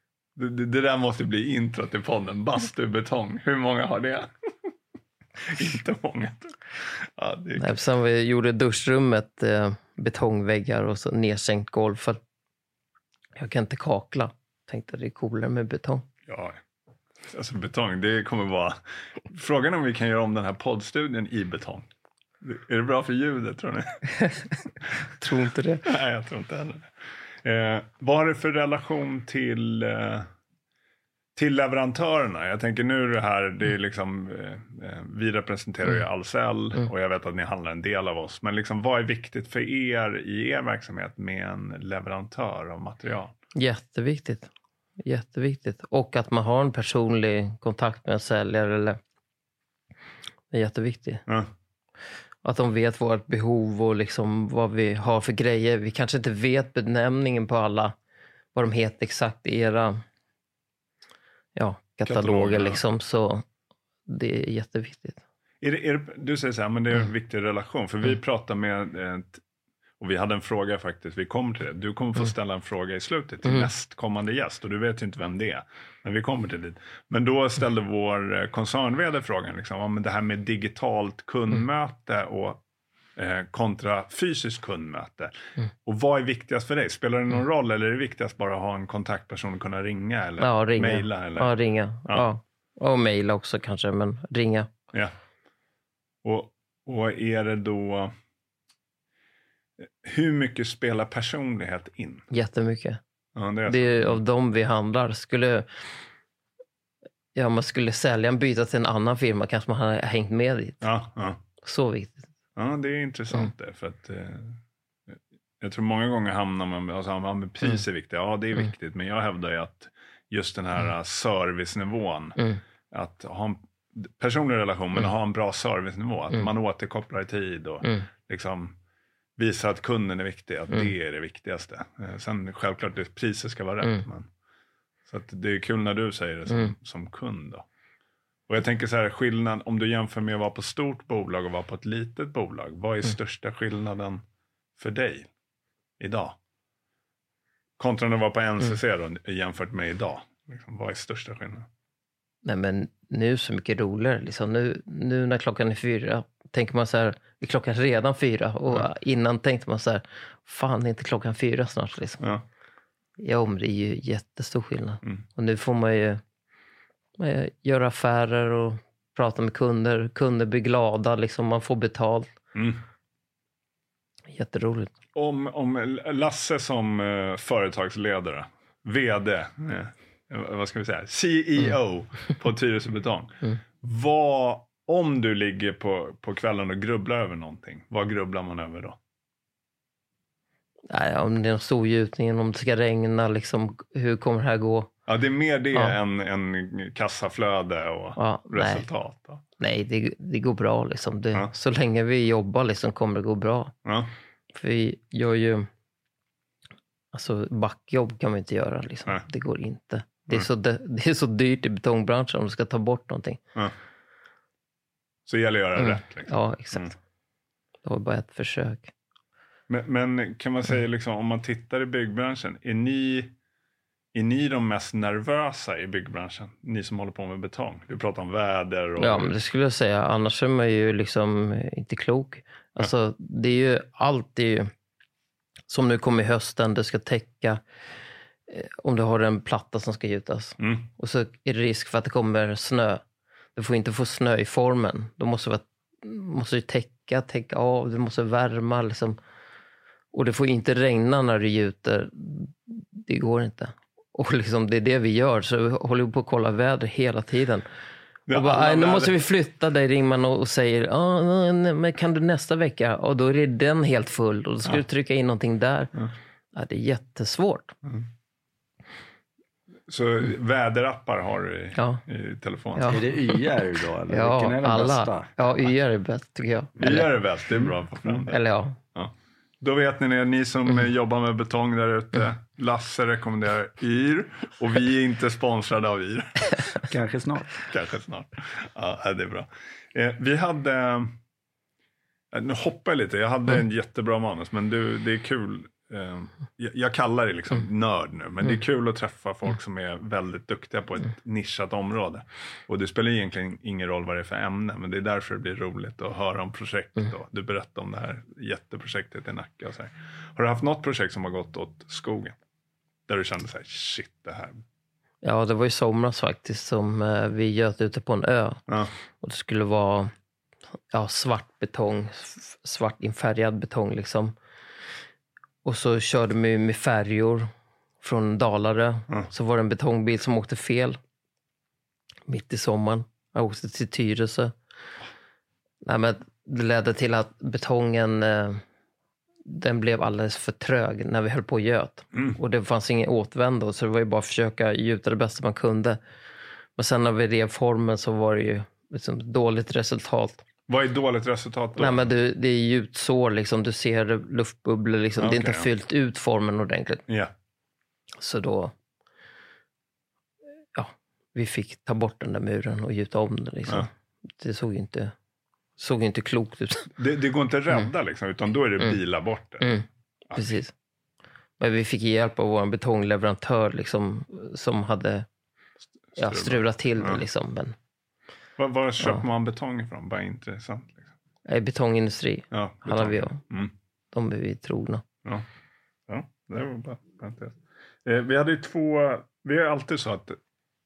Det, det, det där måste bli intro till podden. Bastu i betong. Hur många har det? Inte många. Ja, det är... Nej, sen vi gjorde duschrummet eh, betongväggar och så nedsänkt golv. För jag kan inte kakla. Tänkte det är coolare med betong. ja. Alltså betong, det kommer vara... Frågan om vi kan göra om den här poddstudien i betong. Är det bra för ljudet tror ni? Tror inte det. Nej, jag tror inte heller det. Eh, vad har du för relation till, eh, till leverantörerna? Jag tänker nu det här, det är liksom, eh, eh vi representerar ju Ahlsell Mm. och jag vet att ni handlar en del av oss. Men liksom, vad är viktigt för er i er verksamhet med en leverantör av material? Jätteviktigt. Jätteviktigt. Och att man har en personlig kontakt med en säljare. Eller... Det är jätteviktigt. Ja. Att de vet vårt behov och liksom vad vi har för grejer. Vi kanske inte vet benämningen på alla, vad de heter exakt i era ja, kataloger. Liksom. Så det är jätteviktigt. Är det, är det, du säger så här, men det är en Mm. viktig relation. För vi pratar med, och vi hade en fråga faktiskt, vi kommer till det. Du kommer få Mm. ställa en fråga i slutet till Mm. nästkommande gäst och du vet ju inte vem det är. Men vi kommer till det. Men då ställde vår eh, koncernvd frågan, liksom, men det här med digitalt kundmöte och kontra fysiskt kundmöte. Mm. Och vad är viktigast för dig? Spelar det någon roll eller är det viktigast bara att ha en kontaktperson och kunna ringa eller Ja, ringa. mejla? Eller? Ja, ringa. Ja. Ja. Och mejla också kanske, men ringa. Ja. Och, och är det då... Hur mycket spelar personlighet in? Jättemycket. Ja, det är Det är av dem vi handlar. Skulle, ja, man skulle sälja en byta till en annan firma kanske man hade hängt med dit. Ja, ja. Så viktigt. Ja, det är intressant Mm. det. För att, eh, jag tror många gånger hamnar man med, alltså, ja, men pris är viktigt. Ja, det är Mm. viktigt. Men jag hävdar ju att just den här eh, servicenivån, Mm. att ha en personlig relation, men Mm. ha en bra servicenivå. Att Mm. man återkopplar i tid och Mm. liksom visar att kunden är viktig, att Mm. det är det viktigaste. Eh, Sen självklart det priset ska vara rätt. Mm. Men, så att det är kul när du säger det som, Mm. som kund. Då. Och jag tänker så här, skillnad om du jämför med att vara på stort bolag och vara på ett litet bolag. Vad är Mm. största skillnaden för dig idag? Kontra när du var på NCC Mm. då, jämfört med idag. Liksom, vad är största skillnaden? Nej, men nu så mycket roligare. Liksom. Nu, nu när klockan är fyra tänker man så här, är klockan redan fyra? Och Ja. innan tänkte man så här, fan är inte klockan fyra snart? Liksom. Ja. Ja, men det är ju jättestor skillnad. Mm. Och nu får man ju göra affärer och prata med kunder. Kunder blir glada, liksom, man får betalt. Mm. Jätteroligt. Om, om Lasse som eh, företagsledare, vd, eh, vad ska vi säga, CEO på Tyresö Betong. Mm. Vad, om du ligger på, på kvällen och grubblar över någonting, vad grubblar man över då? Nej, om det är en stor gjutning, om det ska regna, liksom, hur kommer det här gå? Ja, det är mer det Ja. än, än kassaflöde och Ja, nej, resultat. då. nej det, det går bra. Liksom. Det, Ja. Så länge vi jobbar liksom, kommer det gå bra. För vi gör ju... Alltså backjobb kan man inte göra. Liksom. Nej. Det går inte. Det är, Nej. så, det, det är så dyrt i betongbranschen om du ska ta bort någonting. Så det gäller att göra Mm. rätt. Liksom. Ja, exakt. Mm. Det var bara ett försök. Men, men kan man säga, liksom, om man tittar i byggbranschen, är ni, är ni de mest nervösa i byggbranschen? Ni som håller på med betong. Du pratar om väder och... Ja, men det skulle jag säga. Annars är man ju liksom inte klok. Alltså, det är ju allt är ju, som nu kommer i hösten, det ska täcka eh, om du har en platta som ska gjutas. Mm. Och så är det risk för att det kommer snö. Du får inte få snö i formen. Då måste du måste täcka, täcka av, du måste värma. Liksom. Och det får inte regna när du gjuter. Det går inte. Och liksom, det är det vi gör, så vi håller på att kolla väder hela tiden. Är Och bara, alla "Aj, nu måste vi flytta dig, ringer man och säger, ah, nej, men kan du nästa vecka? Och då är den helt full och då ska Ja. du trycka in någonting där. Ja. Ja, det är jättesvårt. Så väderappar har du i, Ja. i telefonen? Ja. Är det YR då eller Ja, vilken är den alla. bästa? Ja, YR är bäst tycker jag. Gör det bäst, det är bra att få fram det. Eller ja, Då vet ni det, ni som Mm. jobbar med betong där ute. Lasse rekommenderar YR och vi är inte sponsrade av YR. Kanske snart. Kanske snart. Ja, det är bra. Eh, vi hade, eh, nu hoppar jag lite, jag hade Mm. en jättebra manus men du, det är kul. Eh, jag, kallar det liksom Mm. nörd nu, men det är kul att träffa folk som är väldigt duktiga på ett Mm. nischat område. Och det spelar egentligen ingen roll vad det är för ämne, men det är därför det blir roligt att höra om projekt. Mm. Du berättade om det här jätteprojektet i Nacka. Och så här. Har du haft något projekt som har gått åt skogen? Där du kände så här, shit det här. Ja, det var i somras faktiskt som eh, vi göt ute på en ö. Ja. Och det skulle vara ja, svart betong, svart infärgad betong liksom. Och så körde vi med färjor från Dalarö. Mm. Så var det en betongbil som åkte fel. Mitt i sommaren. Jag åkte till Tyresö. Nej, men det ledde till att betongen eh, den blev alldeles för trög när vi höll på och göt. Mm. Och det fanns ingen återvändo så det var ju bara att försöka gjuta det bästa man kunde. Men sen när vi rev formen så var det ju liksom dåligt resultat. Vad är dåligt resultat då? Nej, men du, det är gjutsår, liksom. du ser luftbubblor. Liksom. det är inte ja. fyllt ut formen ordentligt. Ja. Så då... Ja, vi fick ta bort den där muren och gjuta om den. Liksom. Ja. Det såg inte, såg inte klokt ut. Det, det går inte att rädda liksom, utan då är det Mm. bila bort det. Mm, precis. Men vi fick hjälp av vår betongleverantör liksom, som hade ja, Strula. strulat till det. Liksom. Men Var, var köper Ja. man betong ifrån? Bara intressant. Liksom. eh, betongindustri, Ja, betong. har. Mm. De är vi trogna. Ja, det var bara. Eh, vi hade ju två, vi är alltid så att